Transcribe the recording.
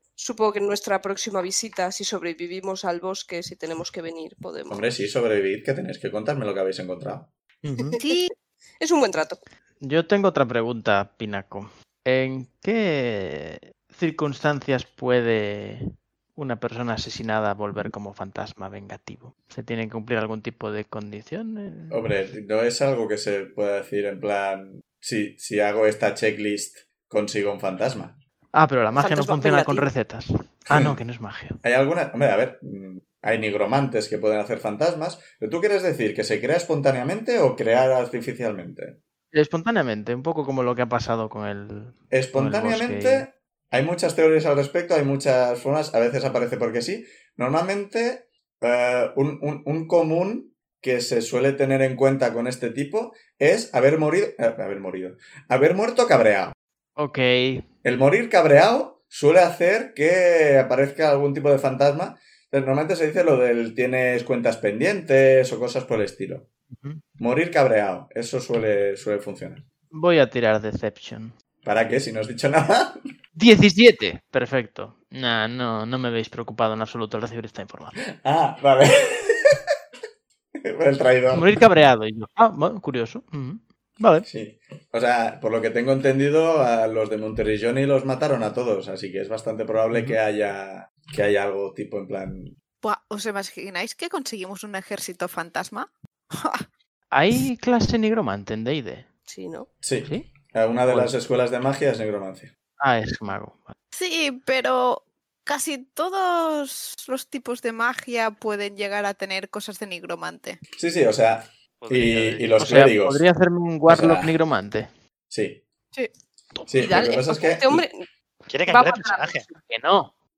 Supongo que en nuestra próxima visita, si sobrevivimos al bosque, si tenemos que venir, podemos. Hombre, sí, sobrevivid, que tenéis que contarme lo que habéis encontrado. Sí, Es un buen trato. Yo tengo otra pregunta, Pinaco. ¿En qué circunstancias puede una persona asesinada volver como fantasma vengativo? ¿Se tienen que cumplir algún tipo de condiciones? Hombre, no es algo que se pueda decir en plan, si, si hago esta checklist consigo un fantasma. Ah, pero la magia no Fantasma funciona con vengativo. recetas. Ah, no, que no es magia. Hay alguna, hombre, a ver, mm, hay nigromantes que pueden hacer fantasmas, pero tú quieres decir que se crea espontáneamente o crear artificialmente. Espontáneamente, un poco como lo que ha pasado con el... Espontáneamente, hay muchas teorías al respecto, hay muchas formas, a veces aparece porque sí. Normalmente, eh, un, un- un común que se suele tener en cuenta con este tipo es haber morido, eh, haber morido, haber muerto cabreado. Ok, El morir cabreado suele hacer que aparezca algún tipo de fantasma. Entonces, Normalmente se dice lo del tienes cuentas pendientes o cosas por el estilo. Ujú. Morir cabreado, eso suele, suele funcionar. voy a tirar Deception. ¿Para qué? Si no has dicho nada. 17. Perfecto. Nah, no, no me habéis preocupado en absoluto al recibir esta información. ah, vale. el traidor. Morir cabreado. Y yo, ah, bueno, curioso. Ujú. Vale. Sí. O sea, por lo que tengo entendido, a los de Monterrey los mataron a todos, así que es bastante probable que haya, que haya algo tipo en plan. Buah, ¿os imagináis que conseguimos un ejército fantasma? Hay clase nigromante en D&D, Sí, ¿no? Sí. ¿sí? Eh, Una de las escuelas de magia es negromancia. Ah, es mago. Vale. Sí, pero casi todos los tipos de magia pueden llegar a tener cosas de nigromante. Sí, sí, o sea, y, y los O sea, clérigos. podría hacerme un warlock Pues O sea, nigromante. Sí. Sí. Sí, y lo dale. que pasa es que. Este hombre Quiere va cambiar a de matar a personaje. Que no.